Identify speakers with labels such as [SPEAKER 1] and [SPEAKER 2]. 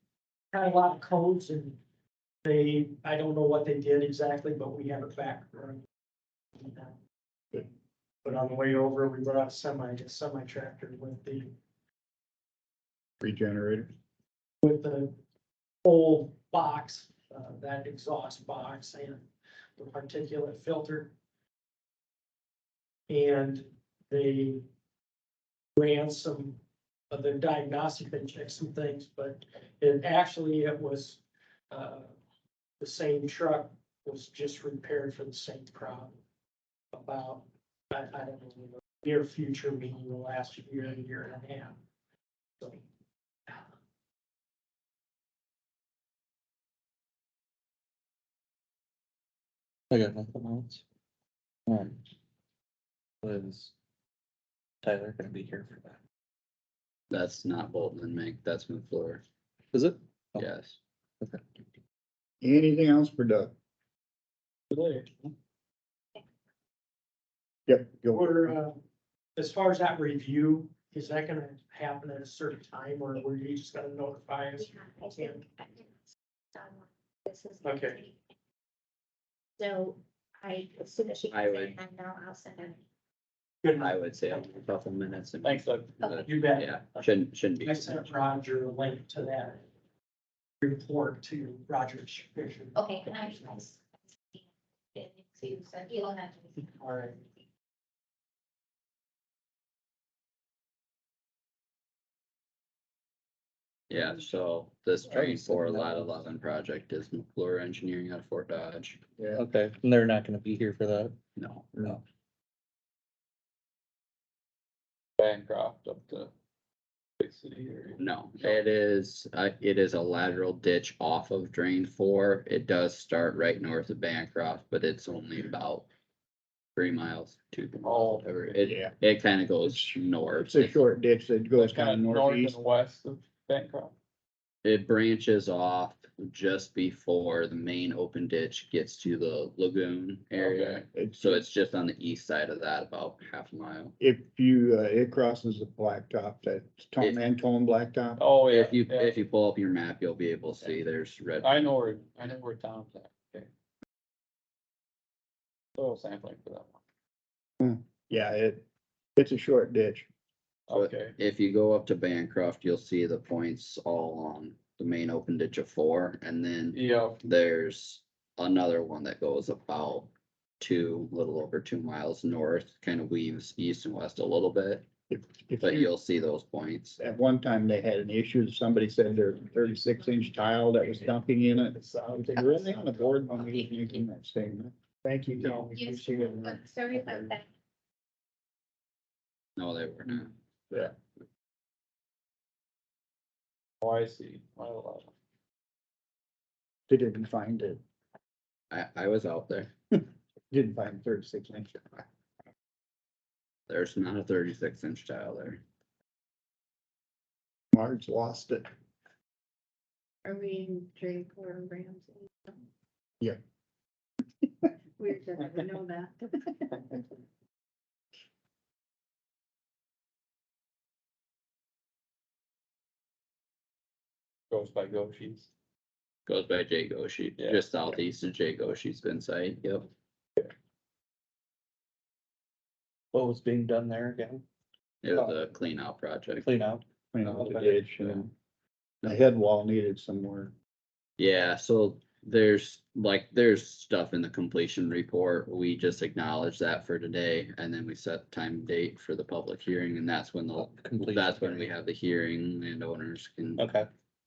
[SPEAKER 1] kind of a lot of codes and they, I don't know what they did exactly, but we have it back. But on the way over, we brought semi, a semi tractor with the,
[SPEAKER 2] Three generators.
[SPEAKER 1] with the whole box, uh, that exhaust box and the particulate filter. And they ran some of their diagnostic and checked some things, but it actually, it was, uh, the same truck was just repaired for the same problem. About, I, I don't know, near future, meaning the last year, year and a half. So,
[SPEAKER 3] I got nothing else. Um. Was. Tyler gonna be here for that?
[SPEAKER 4] That's not Bolton and Mink, that's McFlure,
[SPEAKER 3] Is it? Oh.
[SPEAKER 4] yes.
[SPEAKER 3] Okay.
[SPEAKER 2] Anything else for Doug? Yep. go.
[SPEAKER 1] Or, uh, as far as that review, is that gonna happen at a certain time or were you just gonna notify us?
[SPEAKER 5] I think, I think it's done. This is.
[SPEAKER 1] Okay.
[SPEAKER 5] So I, as soon as she
[SPEAKER 4] I
[SPEAKER 5] can
[SPEAKER 4] would-
[SPEAKER 5] say, I'm now, I'll send it.
[SPEAKER 1] Good
[SPEAKER 4] I
[SPEAKER 1] night.
[SPEAKER 4] would say only a couple minutes. and-
[SPEAKER 3] Thanks, Doug.
[SPEAKER 4] But,
[SPEAKER 1] You bet.
[SPEAKER 4] Yeah, shouldn't, shouldn't be.
[SPEAKER 1] I sent Roger a link to that report to Roger Fisher.
[SPEAKER 5] Okay, and I, I. s- it to send- you'll have to-
[SPEAKER 1] All right.
[SPEAKER 4] Yeah, so this train four lot eleven project is McClure Engineering out of Fort Dodge.
[SPEAKER 2] Yeah,
[SPEAKER 3] Okay, and they're not gonna be here for that.
[SPEAKER 4] No,
[SPEAKER 3] No.
[SPEAKER 6] Bancroft up to Big City area.
[SPEAKER 4] no, it is, uh, it is a lateral ditch off of drain four. It does start right north of Bancroft, but it's only about three miles, two miles,
[SPEAKER 6] Oh.
[SPEAKER 4] whatever. It,
[SPEAKER 2] yeah.
[SPEAKER 4] it kind of goes north.
[SPEAKER 2] It's a short ditch that goes kind of
[SPEAKER 6] Kinda north
[SPEAKER 2] northeast.
[SPEAKER 6] and west of Bancroft.
[SPEAKER 4] it branches off just before the main open ditch gets to the lagoon area.
[SPEAKER 6] Okay.
[SPEAKER 2] It's,
[SPEAKER 4] So it's just on the east side of that, about half a mile.
[SPEAKER 2] if you, uh, it crosses the blacktop, that's Tom
[SPEAKER 4] If-
[SPEAKER 2] Antone Blacktop.
[SPEAKER 6] Oh, yeah,
[SPEAKER 4] If you,
[SPEAKER 6] yeah. Uh,
[SPEAKER 4] if you pull up your map, you'll be able to see there's red.
[SPEAKER 6] I know where, I know where Tom's at, okay. Soil sampling for that
[SPEAKER 2] Yeah, it, it's a short ditch.
[SPEAKER 6] one.
[SPEAKER 4] But-
[SPEAKER 6] Okay,
[SPEAKER 4] If you go up to Bancroft, you'll see the points all along the main open ditch of four, and then
[SPEAKER 6] yeah,
[SPEAKER 4] there's another one that goes about two, little over two miles north, kind of weaves east and west a little bit,
[SPEAKER 2] If, if
[SPEAKER 4] but
[SPEAKER 2] you,
[SPEAKER 4] you'll see those points.
[SPEAKER 2] at one time they had an issue, somebody said their thirty-six inch tile that was dumping in it. So they were really on the board when we were making that statement.
[SPEAKER 1] Thank you, Tom. We
[SPEAKER 5] Yes,
[SPEAKER 1] appreciate it.
[SPEAKER 5] but sorry about that.
[SPEAKER 4] No, they were not.
[SPEAKER 6] oh, I see, my lot.
[SPEAKER 2] They didn't find it,
[SPEAKER 4] I, I was out there.
[SPEAKER 2] didn't find thirty-six inch.
[SPEAKER 4] There's not a thirty-six inch tile there.
[SPEAKER 2] Marge lost it.
[SPEAKER 5] Are we in Drake or Ramsey?
[SPEAKER 2] Yeah.
[SPEAKER 5] We're gonna know that.
[SPEAKER 6] goes by Goshi's.
[SPEAKER 4] Goes by Jay Goshi,
[SPEAKER 6] Yeah.
[SPEAKER 4] just southeast of Jay Goshi's been site, yep.
[SPEAKER 3] What was being done there again?
[SPEAKER 4] It
[SPEAKER 3] Oh.
[SPEAKER 4] was a clean out project.
[SPEAKER 3] Clean out.
[SPEAKER 2] Clean out the ditch and
[SPEAKER 4] Yeah.
[SPEAKER 2] the head wall needed some more.
[SPEAKER 4] Yeah, so there's, like, there's stuff in the completion report. We just acknowledge that for today. And then we set time and date for the public hearing and that's when the,
[SPEAKER 3] Completion.
[SPEAKER 4] that's when we have the hearing and owners can
[SPEAKER 3] Okay,